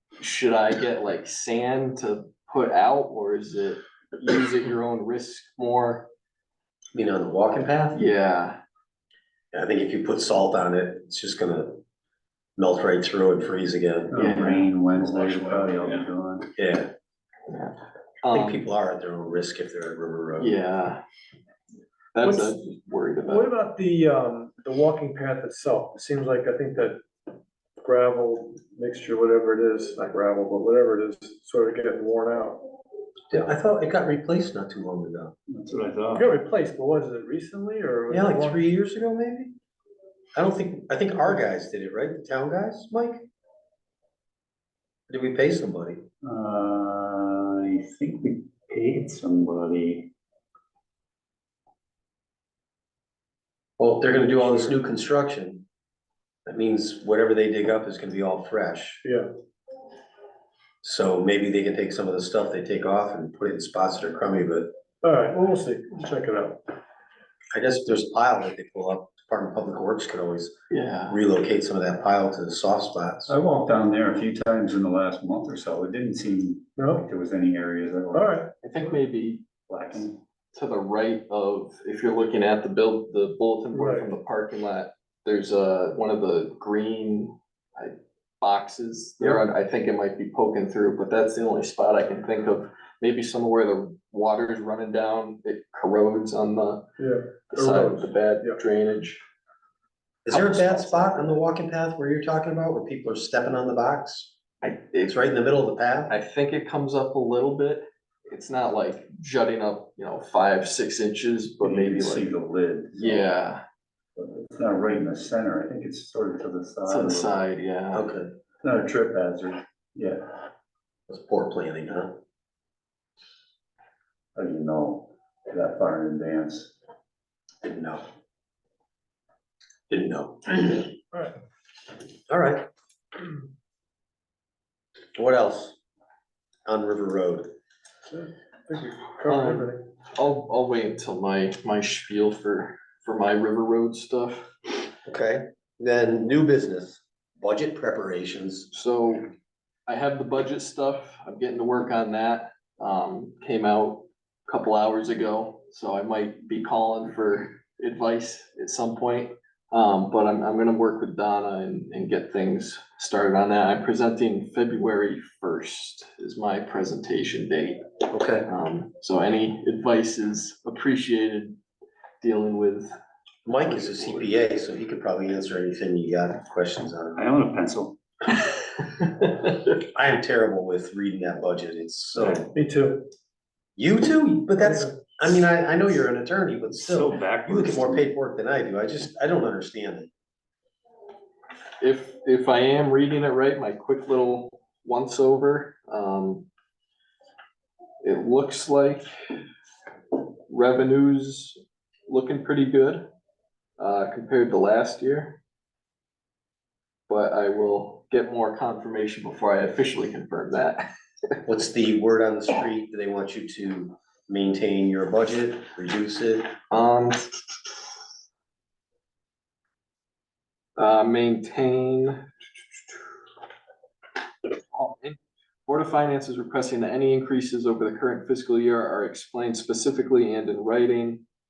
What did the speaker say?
should I get like sand to put out or is it use at your own risk more? You know, the walking path, Yeah, I think if you put salt on it, it's just gonna melt right through and freeze again. It'll Yeah. Rain Wednesday, Wash it'll away, probably all be yeah. gone. Yeah, I think um, people are at their own risk if they're at River Road. yeah. That's what I What's- was worried about. What about the, um, the walking path itself? It seems like, I think that gravel mixture, whatever it is, not gravel, but whatever it is, sort of getting worn out. Yeah, I thought it got replaced not too long ago. That's what I It thought. got replaced, but was it recently or? was Yeah, it like long- three years ago, maybe? I don't think, I think our guys did it, right? The town guys, Mike? Did we pay somebody? Uh, I think we paid somebody. Well, they're gonna do all this new construction. That means whatever they dig up is gonna be all fresh. Yeah, So maybe they can take some of the stuff they take off and put it in spots that are crummy, but all right, well, we'll see, We'll check it out. I guess if there's a pile that they pull up, Department of Public Works could always Yeah, relocate some of that pile to the soft spots. I walked down there a few times in the last month or so. It didn't seem like No, there was any areas that all were right, I think maybe lacking. to the right of, if you're looking at the build, the bulletin board from the parking lot, there's a, one of the green like, boxes there, and I think it might be poking through, but that's the only spot I can think of. Maybe somewhere where the water is running down, it corrodes on the yeah. the side of the bad Erodes, yeah. drainage. Is there a bad spot on the walking path where you're talking about, where people are stepping on the box? I, It's it's, right in the middle of the path? I think it comes up a little bit. It's not like jutting up, you know, five, six inches, but You maybe could See like, the lid. so- yeah, but It's not right in the center. I think it's sort of to the side. it's on a the little. side, yeah. Okay, It's Not a trip hazard. Yeah, that's poor planning, huh? how do you know that far in advance? Didn't know. Didn't know. Alright. All right. What else? On River Road, I think we covered Um, everything. I'll, I'll wait until my, my spiel for, for my River Road stuff. okay, then new business, budget preparations. So I have the budget stuff. I'm getting to work on that. Um, came out a couple hours ago, so I might be calling for advice at some point. Um, but I'm, I'm gonna work with Donna and, and get things started on that. I'm presenting February first is my presentation date. Okay. Um, so any advice is appreciated dealing with, Mike is a CPA, so he could probably answer anything you got questions on. I own a pencil. I am terrible with reading that budget, it's so, Me too. you too, but that's, I mean, I, I know you're an attorney, but So still. You look backwards. at more paperwork than I do, I just, I don't understand it. if, if I am reading it right, my quick little once over, um. It looks like revenues looking pretty good, uh, compared to last year. But I will get more confirmation before I officially confirm that. What's the word on the street? Do they want you to maintain your budget, reduce it? Um. Uh, maintain. Oh, and Board of Finance is requesting that any increases over the current fiscal year are explained specifically and in writing.